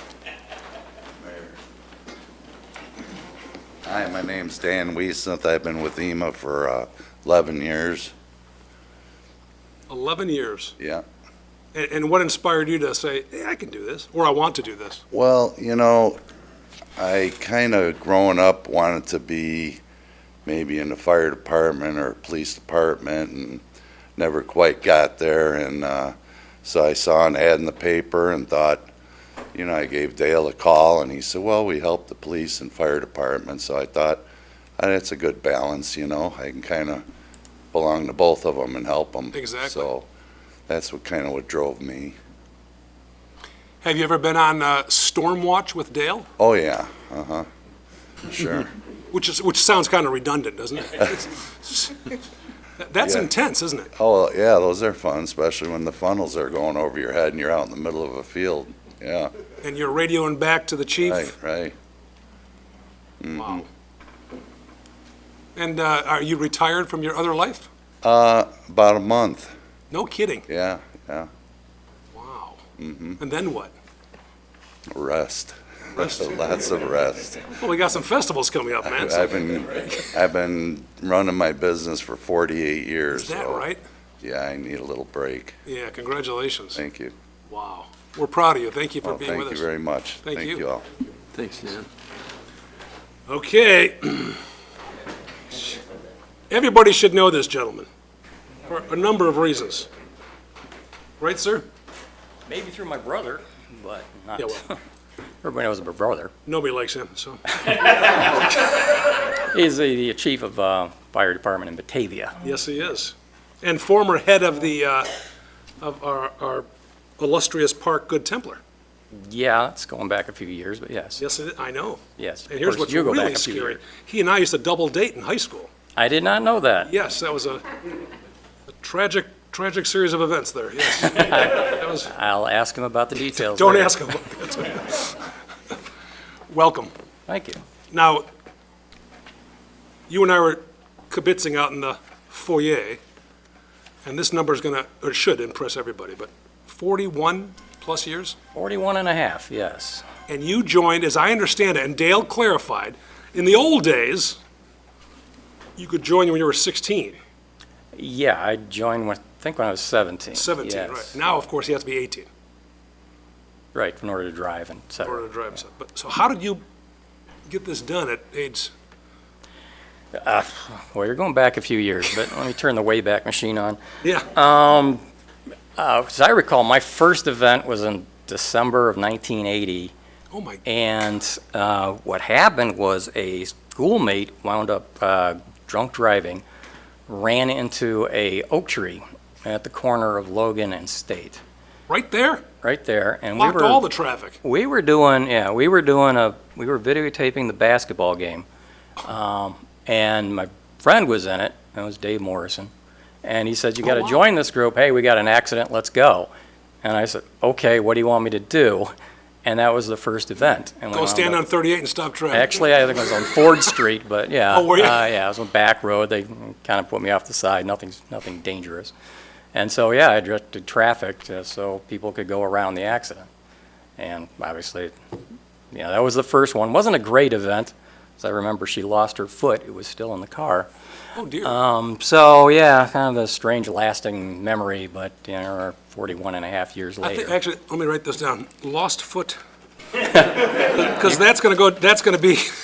Hi, my name's Dan Weesmith. I've been with EMA for uh, 11 years. 11 years. Yeah. And, and what inspired you to say, hey, I can do this, or I want to do this? Well, you know, I kind of growing up wanted to be maybe in the fire department or police department and never quite got there. And uh, so I saw an ad in the paper and thought, you know, I gave Dale a call and he said, well, we help the police and fire department. So I thought, "Ah, that's a good balance, you know, I can kind of belong to both of them and help them. Exactly. So that's what kind of what drove me. Have you ever been on uh, Storm Watch with Dale? Oh, yeah, uh-huh, sure. Which is, which sounds kind of redundant, doesn't it? That's Yeah. intense, isn't it? Oh, yeah, those are fun, especially when the funnels are going over your head and you're out in the middle of a field. Yeah, And you're radioing back to the right, chief? right. Wow. Mm-hmm. And uh, are you retired from your other life? Uh, about a month. No kidding? Yeah, Mm-hmm. yeah. Wow. And then what? Rest. Rest. Lots of rest. Well, we got some festivals coming up, man. so- I've been, I've been running my business for 48 years. Is that so, right? Yeah, I need a little break. Yeah, congratulations. Thank you. Wow. We're proud of you. Thank you for Well, being thank with you us. very much. Thank you. all. Thanks, Dan. Okay. Everybody should know this gentleman for a number of reasons. Right, sir? Maybe through my brother, but not. Yeah, well, Everybody knows my brother. nobody likes him, so. He's the, the chief of uh, fire department in Batavia. Yes, he is. And former head of the, uh, of our our illustrious park, Good Templar. Yeah, it's going back a few years, but yes, Yes, it- I know. yes. And here's Of course, what's you go back really a few scary. years. He and I used to double date in high school. I did not know that. Yes, that was a a tragic, tragic series of events there, yes. That was I'll ask him about the details. Don't later. ask him. Welcome. Thank you. Now, you and I were kibitzing out in the foyer, and this number's gonna, or should impress everybody, but 41-plus years? 41 and a half, yes. And you joined, as I understand it, and Dale clarified, in the old days, you could join when you were 16, Yeah, I joined when, I think when I was 17. 17, right? yes. Now, of course, you have to be 18 Right, in order to drive and et in cetera. order to drive. So- But, so how did you get this done at age, Ah, Well, you're going back a few years, but let me turn the Wayback Machine on. yeah, Uh, As I recall, my first event was in December of 1980, oh my And uh, what happened was a schoolmate wound up uh, drunk driving, ran into a oak tree at the corner of Logan and State, Right there? right there. And we Blocked were all the traffic. we were doing yeah we were doing a we were videotaping the basketball game, um, and my friend was in it. That was Dave Morrison, and he said you got to Oh, wow. join this group. Hey, we got an accident. Let's go. And I said, okay, what do you want me to do? And that was the first event. And we Go wound stand up- on 38 and stop traffic. Actually, I think it was on Ford Street, but yeah. Oh, were you? uh, yeah, I was on back road. They kind of put me off the side. Nothing's nothing dangerous. And so yeah, I directed traffic uh, so people could go around the accident. And obviously, yeah, that was the first one. wasn't a great event, as I remember. She lost her foot. It was still in the car. Oh, dear. Um, so yeah, kind of a strange, lasting memory. But you know, 41 and a half years I think, later. actually, let me write this down. Lost foot. Because that's going to go, that's going to be,